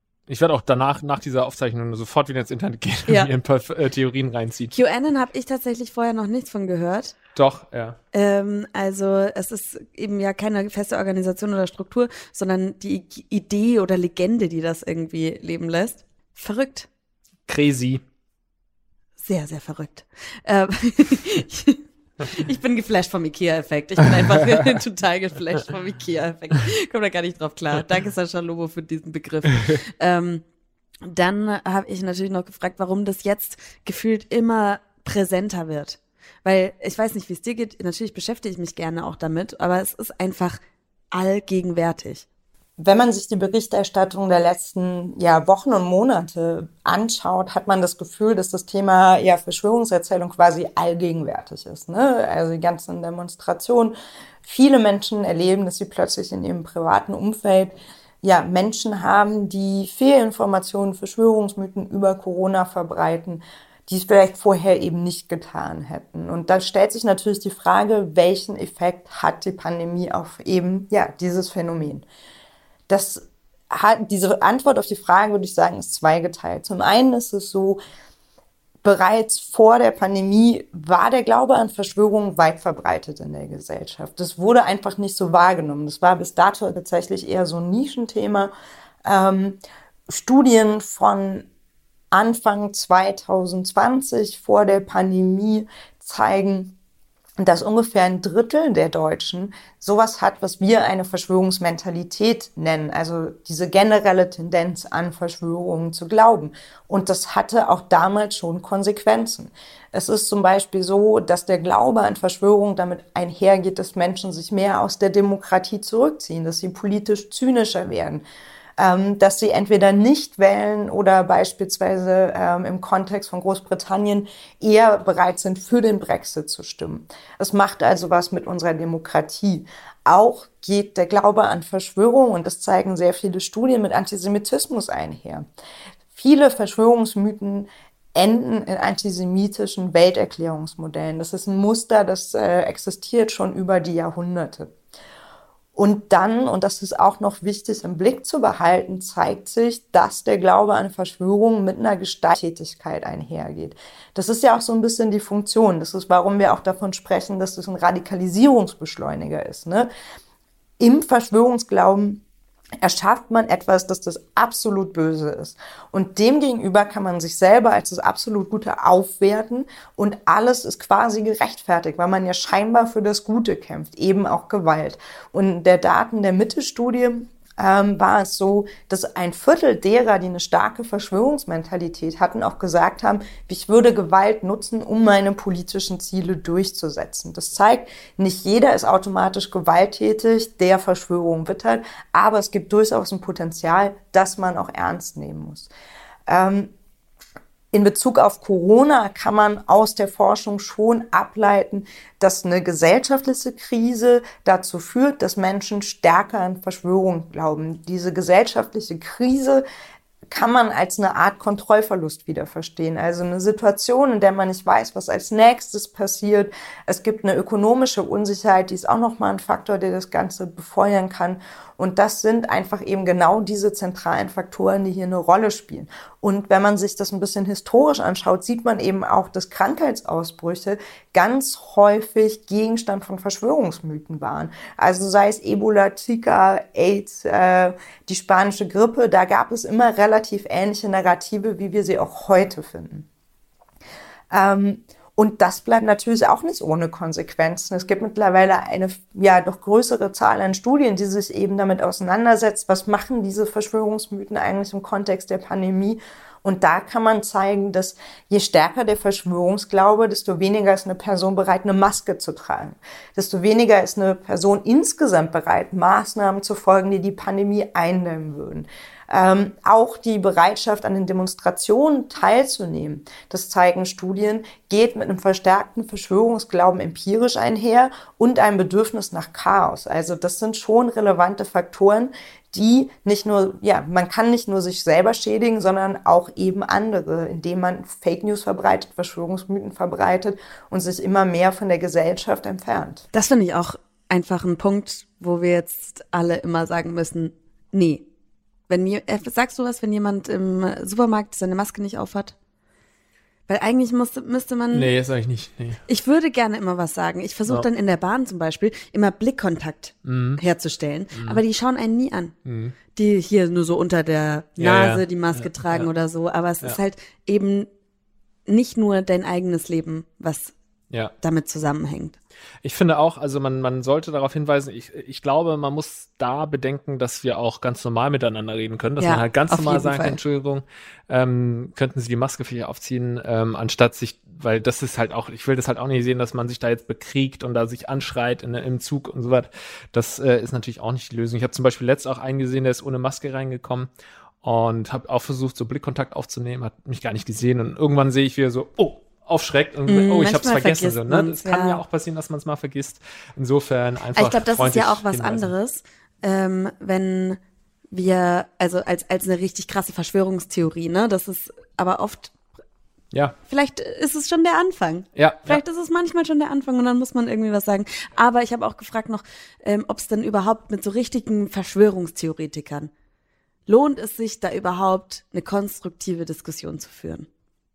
Ich werde auch danach, nach dieser Aufzeichnung, sofort wieder ins Internet gehen und ja. mir ein paar äh, Theorien reinziehen. QAnon habe ich tatsächlich vorher noch nichts von gehört. Doch, ja. Ähm, also es ist eben ja keine feste Organisation oder Struktur, sondern die Idee oder Legende, die das irgendwie leben lässt. Verrückt. Crazy. Sehr, sehr verrückt. Ähm, Ich bin geflasht vom Ikea-Effekt. Ich bin einfach total geflasht vom Ikea-Effekt. Komme da gar nicht drauf klar. Danke, Sascha Lobo, für diesen Begriff. Ähm, dann habe ich natürlich noch gefragt, warum das jetzt gefühlt immer präsenter wird. Weil ich weiß nicht, wie es dir geht. Natürlich beschäftige ich mich gerne auch damit, aber es ist einfach allgegenwärtig. Wenn man sich die Berichterstattung der letzten ja, Wochen und Monate anschaut, hat man das Gefühl, dass das Thema ja, Verschwörungserzählung quasi allgegenwärtig ist. Ne? Also die ganzen Demonstrationen. Viele Menschen erleben, dass sie plötzlich in ihrem privaten Umfeld ja, Menschen haben, die Fehlinformationen, Verschwörungsmythen über Corona verbreiten, die es vielleicht vorher eben nicht getan hätten. Und da stellt sich natürlich die Frage, welchen Effekt hat die Pandemie auf eben ja, dieses Phänomen? Das hat, diese Antwort auf die Frage, würde ich sagen, ist zweigeteilt. Zum einen ist es so, bereits vor der Pandemie war der Glaube an Verschwörungen weit verbreitet in der Gesellschaft. Das wurde einfach nicht so wahrgenommen. Das war bis dato tatsächlich eher so ein Nischenthema. Ähm, Studien von Anfang 2020 vor der Pandemie zeigen, dass ungefähr ein Drittel der Deutschen sowas hat, was wir eine Verschwörungsmentalität nennen, also diese generelle Tendenz an Verschwörungen zu glauben. Und das hatte auch damals schon Konsequenzen. Es ist zum Beispiel so, dass der Glaube an Verschwörungen damit einhergeht, dass Menschen sich mehr aus der Demokratie zurückziehen, dass sie politisch zynischer werden ähm, dass sie entweder nicht wählen oder beispielsweise ähm, im Kontext von Großbritannien eher bereit sind, für den Brexit zu stimmen. Es macht also was mit unserer Demokratie. Auch geht der Glaube an Verschwörung, und das zeigen sehr viele Studien, mit Antisemitismus einher. Viele Verschwörungsmythen enden in antisemitischen Welterklärungsmodellen. Das ist ein Muster, das äh, existiert schon über die Jahrhunderte. Und dann, und das ist auch noch wichtig im Blick zu behalten, zeigt sich, dass der Glaube an Verschwörungen mit einer Gestalttätigkeit einhergeht. Das ist ja auch so ein bisschen die Funktion. Das ist, warum wir auch davon sprechen, dass das ein Radikalisierungsbeschleuniger ist. Ne? Im Verschwörungsglauben erschafft man etwas, dass das absolut böse ist. Und demgegenüber kann man sich selber als das absolut Gute aufwerten und alles ist quasi gerechtfertigt, weil man ja scheinbar für das Gute kämpft, eben auch Gewalt. Und der Daten der Mitte-Studie ähm, war es so, dass ein Viertel derer, die eine starke Verschwörungsmentalität hatten, auch gesagt haben, ich würde Gewalt nutzen, um meine politischen Ziele durchzusetzen. Das zeigt, nicht jeder ist automatisch gewalttätig, der Verschwörung wittert, aber es gibt durchaus ein Potenzial, das man auch ernst nehmen muss. Ähm, in Bezug auf Corona kann man aus der Forschung schon ableiten, dass eine gesellschaftliche Krise dazu führt, dass Menschen stärker an Verschwörung glauben. Diese gesellschaftliche Krise kann man als eine Art Kontrollverlust wieder verstehen. Also eine Situation, in der man nicht weiß, was als nächstes passiert. Es gibt eine ökonomische Unsicherheit, die ist auch nochmal ein Faktor, der das Ganze befeuern kann. Und das sind einfach eben genau diese zentralen Faktoren, die hier eine Rolle spielen. Und wenn man sich das ein bisschen historisch anschaut, sieht man eben auch, dass Krankheitsausbrüche ganz häufig Gegenstand von Verschwörungsmythen waren. Also sei es Ebola, Zika, AIDS, äh, die spanische Grippe, da gab es immer relativ ähnliche Narrative, wie wir sie auch heute finden. Ähm, und das bleibt natürlich auch nicht ohne Konsequenzen. Es gibt mittlerweile eine ja doch größere Zahl an Studien, die sich eben damit auseinandersetzt, was machen diese Verschwörungsmythen eigentlich im Kontext der Pandemie. Und da kann man zeigen, dass je stärker der Verschwörungsglaube, desto weniger ist eine Person bereit, eine Maske zu tragen. Desto weniger ist eine Person insgesamt bereit, Maßnahmen zu folgen, die die Pandemie eindämmen würden. Ähm, auch die Bereitschaft, an den Demonstrationen teilzunehmen, das zeigen Studien, geht mit einem verstärkten Verschwörungsglauben empirisch einher und einem Bedürfnis nach Chaos. Also das sind schon relevante Faktoren, die nicht nur, ja, man kann nicht nur sich selber schädigen, sondern auch eben andere, indem man Fake News verbreitet, Verschwörungsmythen verbreitet und sich immer mehr von der Gesellschaft entfernt. Das finde ich auch einfach ein Punkt, wo wir jetzt alle immer sagen müssen, nee, wenn mir, äh, sagst du was, wenn jemand im Supermarkt seine Maske nicht aufhat? Weil eigentlich musste, müsste man. Nee, sag ich nicht. Nee. Ich würde gerne immer was sagen. Ich versuche ja. dann in der Bahn zum Beispiel immer Blickkontakt mhm. herzustellen, mhm. aber die schauen einen nie an. Mhm. Die hier nur so unter der Nase ja, ja. die Maske tragen oder so. Aber es ist halt eben nicht nur dein eigenes Leben, was damit zusammenhängt. Ich finde auch, also man, man sollte darauf hinweisen, ich, ich glaube, man muss da bedenken, dass wir auch ganz normal miteinander reden können, dass ja, man halt ganz normal sagen kann, Entschuldigung, ähm, könnten Sie die Maske vielleicht aufziehen, ähm, anstatt sich, weil das ist halt auch, ich will das halt auch nicht sehen, dass man sich da jetzt bekriegt und da sich anschreit in, im Zug und so weiter. Das äh, ist natürlich auch nicht die Lösung. Ich habe zum Beispiel letzt auch einen gesehen, der ist ohne Maske reingekommen und habe auch versucht, so Blickkontakt aufzunehmen, hat mich gar nicht gesehen und irgendwann sehe ich wieder so, oh, aufschreckt und mm, oh, ich habe es vergessen. So, ne? Das kann ja. ja auch passieren, dass man es mal vergisst. Insofern einfach. Ich glaube, das ist ja auch was hinweisen. anderes, ähm, wenn wir, also als, als eine richtig krasse Verschwörungstheorie, ne? Das ist aber oft. Ja. Vielleicht ist es schon der Anfang. Ja. Vielleicht ja. ist es manchmal schon der Anfang und dann muss man irgendwie was sagen. Aber ich habe auch gefragt noch, ähm, ob es denn überhaupt mit so richtigen Verschwörungstheoretikern lohnt es sich, da überhaupt eine konstruktive Diskussion zu führen?